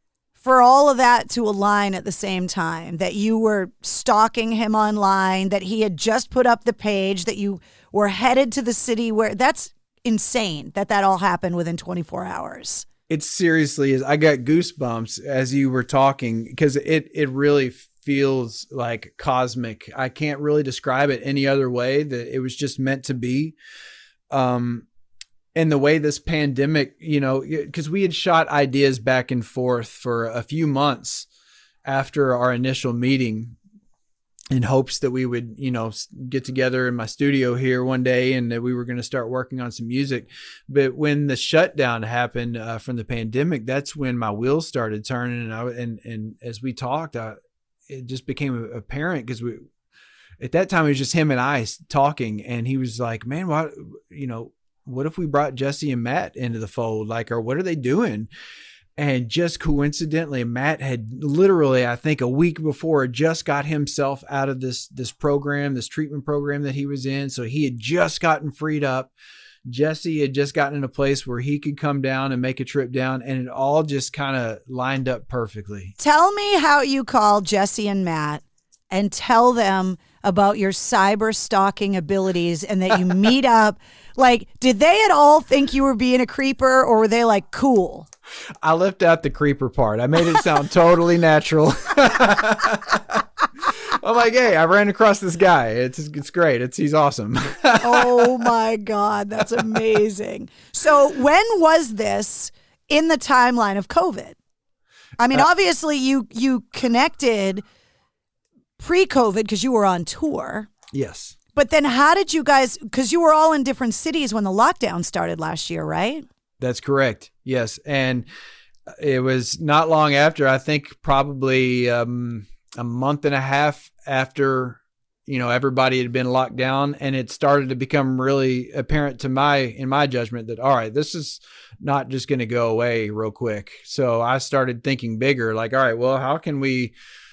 for all of that to align at the same time that you were stalking him online, that he had just put up the page, that you were headed to the city where that's insane that that all happened within 24 hours. It seriously is. I got goosebumps as you were talking because it it really feels like cosmic. I can't really describe it any other way that it was just meant to be. Um and the way this pandemic, you know, because we had shot ideas back and forth for a few months after our initial meeting in hopes that we would, you know, get together in my studio here one day and that we were going to start working on some music. But when the shutdown happened uh, from the pandemic, that's when my wheels started turning. And I and and as we talked, I, it just became apparent because we at that time it was just him and I talking, and he was like, "Man, what, you know, what if we brought Jesse and Matt into the fold? Like, or what are they doing?" And just coincidentally, Matt had literally, I think, a week before just got himself out of this this program, this treatment program that he was in. So he had just gotten freed up. Jesse had just gotten in a place where he could come down and make a trip down, and it all just kind of lined up perfectly. Tell me how you call Jesse and Matt and tell them about your cyber stalking abilities and that you meet up. Like, did they at all think you were being a creeper or were they like, cool? I left out the creeper part. I made it sound totally natural. I'm like, hey, I ran across this guy. It's it's great. It's he's awesome. oh my god, that's amazing. So when was this in the timeline of COVID? I mean, uh, obviously you you connected pre-COVID because you were on tour. Yes. But then how did you guys because you were all in different cities when the lockdown started last year, right? That's correct. Yes, and it was not long after. I think probably um, a month and a half after you know everybody had been locked down, and it started to become really apparent to my in my judgment that all right, this is not just going to go away real quick. So I started thinking bigger. Like, all right, well, how can we